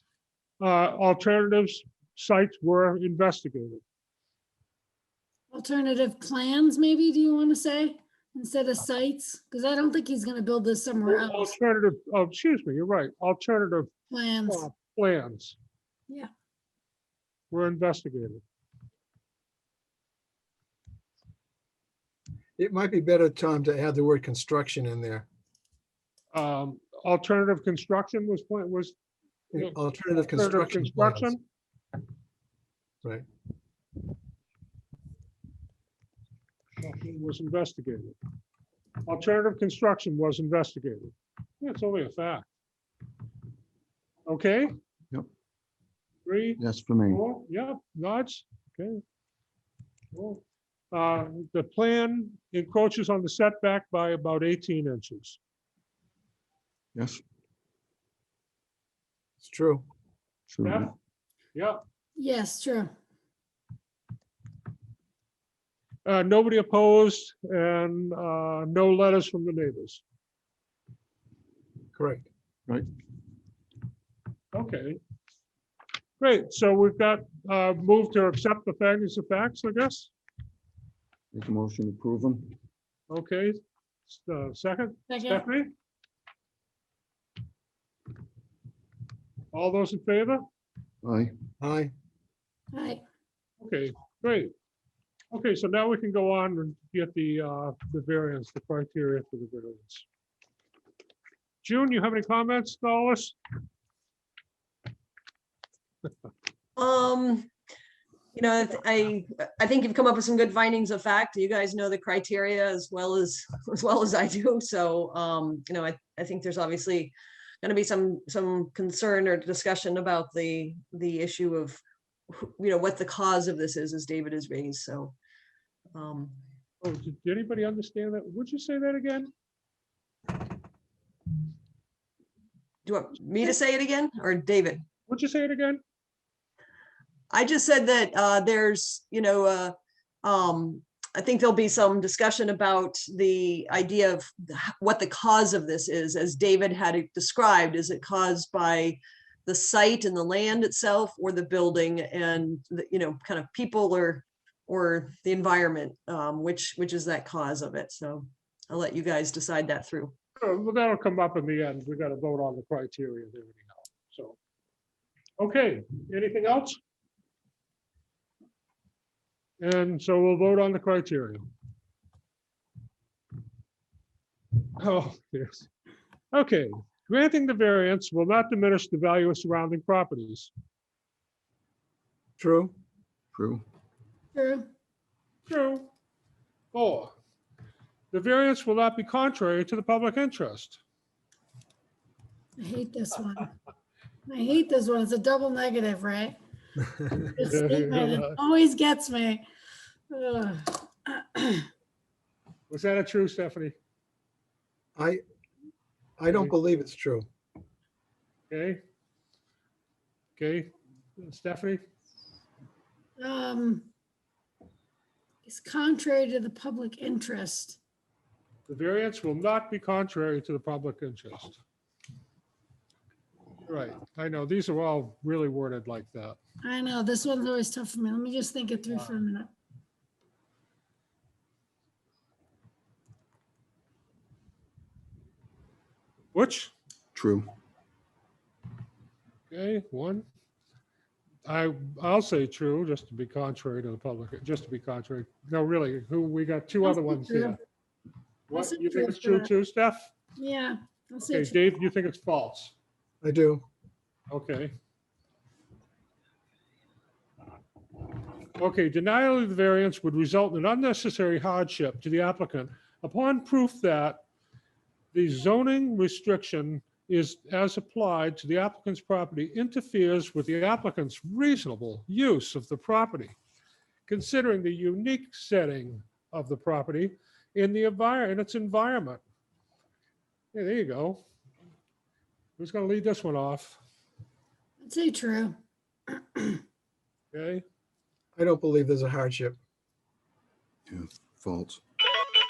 Uh, alternatives, sites were investigated. Alternative plans, maybe, do you want to say, instead of sites? Because I don't think he's gonna build this somewhere else. Alternative, oh, excuse me, you're right, alternative Plans, uh, plans. Yeah. Were investigated. It might be better, Tom, to add the word construction in there. Um, alternative construction was, pla- was. Yeah. Alternative alternative construction. plans. construction. Right. Construction Was investigated. Alternative construction was investigated. That's only a fact. Okay? Yep. Three, Yes, for me. Cool, yeah, nods, okay. Cool. Uh, The plan encroaches on the setback by about 18 inches. Yes, It's true. Yeah, true. yeah. yes, true. Uh, Nobody opposed and uh, no letters from the neighbors. Correct. Okay. Great, so we've got uh, move to accept the findings of facts, I guess. Make a motion to approve them. Okay, s- uh, second, Second, Stephanie? All those in favor? Aye. Aye. right, Okay, great. Okay, so now we can go on and get the, uh, the variance, the criteria for the variance. June, you have any comments, Dallas? Um, you know, th- I, I think you've come up with some good findings of fact. You guys know the criteria as well as, as well as I do. So, um, you know, I, I think there's obviously going to be some, some concern or discussion about the, the issue of, who- you know, what the cause of this is, as David has raised, so. um, Oh, did did anybody understand that? Would you say that again? Do you want me to say it again or David? Would you say it again? I just said that uh, there's, you know, uh, um, I think there'll be some discussion about the idea of the h- what the cause of this is, as David had it described. Is it caused by the site and the land itself, or the building and the, you know, kind of people or or the environment, um, which which is that cause of it? So I'll let you guys decide that through. Uh, Well, that'll come up in the end. We gotta vote on the criteria and everything else, so. Okay, anything else? And so we'll vote on the criteria. Oh, yes. Okay, granting the variance will not diminish the value of surrounding properties. True. True. true, True. Four, the variance will not be contrary to the public interest. I hate this one. I hate this one, it's a double negative, right? This statement, it Always gets me. Ugh. Was that a true, Stephanie? I, I don't believe it's true. Okay. Okay, Stephanie, Um, It's contrary to the public interest. the variance will not be contrary to the public interest. Right, I know, these are all really worded like that. I know, this one's always tough for me, let me just think it through for a minute. Which, True. okay, one. I, I'll say true, just to be contrary to the public, just to be contrary. No, really, who, we got two I'll other say ones true. here. What, say you true think it's for true that. too, Steph? Yeah. I'll say Okay, true. Dave, you think it's false? I do. Okay. Okay, denial of the variance would result in unnecessary hardship to the applicant upon proof that the zoning restriction is, as applied to the applicant's property, interferes with the applicant's reasonable use of the property, considering the unique setting of the property in the environment, in its environment. Yeah, there you go. Who's gonna lead this one off? I'd say true. Okay, I don't believe there's a hardship. Yeah, false.